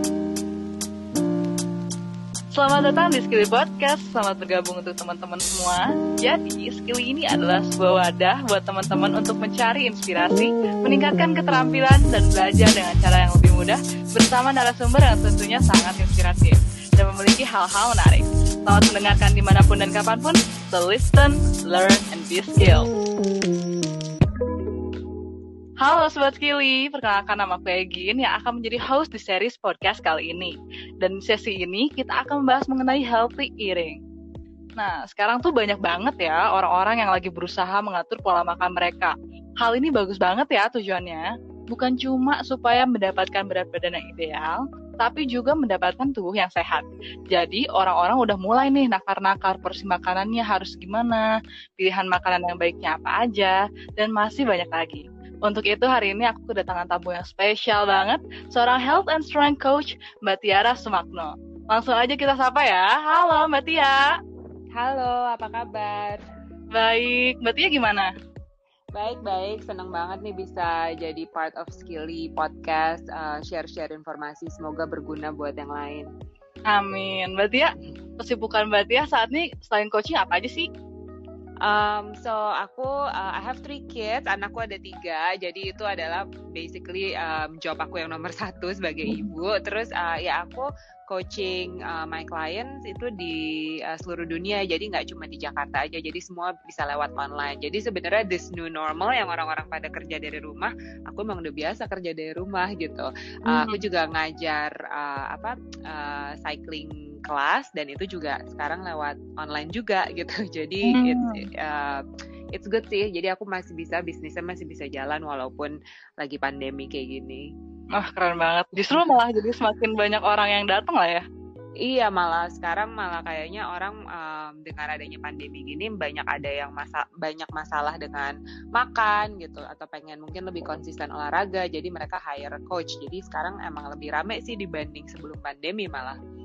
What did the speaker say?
Selamat datang di Skilly Podcast. Selamat bergabung untuk teman-teman semua. Jadi, Skilly ini adalah sebuah wadah buat teman-teman untuk mencari inspirasi, meningkatkan keterampilan, dan belajar dengan cara yang lebih mudah bersama narasumber yang tentunya sangat inspiratif dan memiliki hal-hal menarik. Selamat mendengarkan di mana pun dan kapan pun. So listen, learn, and be skilled. Halo Sobat Skilly, perkenalkan nama aku Egin yang akan menjadi host di series podcast kali ini. Dan sesi ini kita akan membahas mengenai healthy eating. Nah, sekarang tuh banyak banget ya orang-orang yang lagi berusaha mengatur pola makan mereka. Hal ini bagus banget ya tujuannya. Bukan cuma supaya mendapatkan berat badan yang ideal, tapi juga mendapatkan tubuh yang sehat. Jadi orang-orang udah mulai nih nakar-nakar porsi makanannya harus gimana, pilihan makanan yang baiknya apa aja, dan masih banyak lagi. Untuk itu hari ini aku kedatangan tamu yang spesial banget, seorang health and strength coach Mbak Tiara Sumakno. Langsung aja kita sapa ya. Halo Mbak Tia. Halo, apa kabar? Baik, Mbak Tia gimana? Baik-baik, senang banget nih bisa jadi part of Skilly Podcast, uh, share-share informasi, semoga berguna buat yang lain. Amin. Mbak Tia, kesibukan Mbak Tia saat ini selain coaching apa aja sih? Um, so aku uh, I have three kids, anakku ada tiga, jadi itu adalah basically um, job aku yang nomor satu sebagai ibu. Terus uh, ya aku coaching uh, my clients itu di uh, seluruh dunia, jadi nggak cuma di Jakarta aja, jadi semua bisa lewat online. Jadi sebenarnya this new normal yang orang-orang pada kerja dari rumah, aku emang udah biasa kerja dari rumah gitu. Uh, aku juga ngajar uh, apa uh, cycling kelas dan itu juga sekarang lewat online juga gitu. Jadi hmm. it's uh, it's good sih. Jadi aku masih bisa bisnisnya masih bisa jalan walaupun lagi pandemi kayak gini. Wah oh, keren banget. Justru malah jadi semakin banyak orang yang datang lah ya? Iya malah sekarang malah kayaknya orang um, dengan adanya pandemi gini banyak ada yang masa banyak masalah dengan makan gitu atau pengen mungkin lebih konsisten olahraga. Jadi mereka hire coach. Jadi sekarang emang lebih rame sih dibanding sebelum pandemi malah.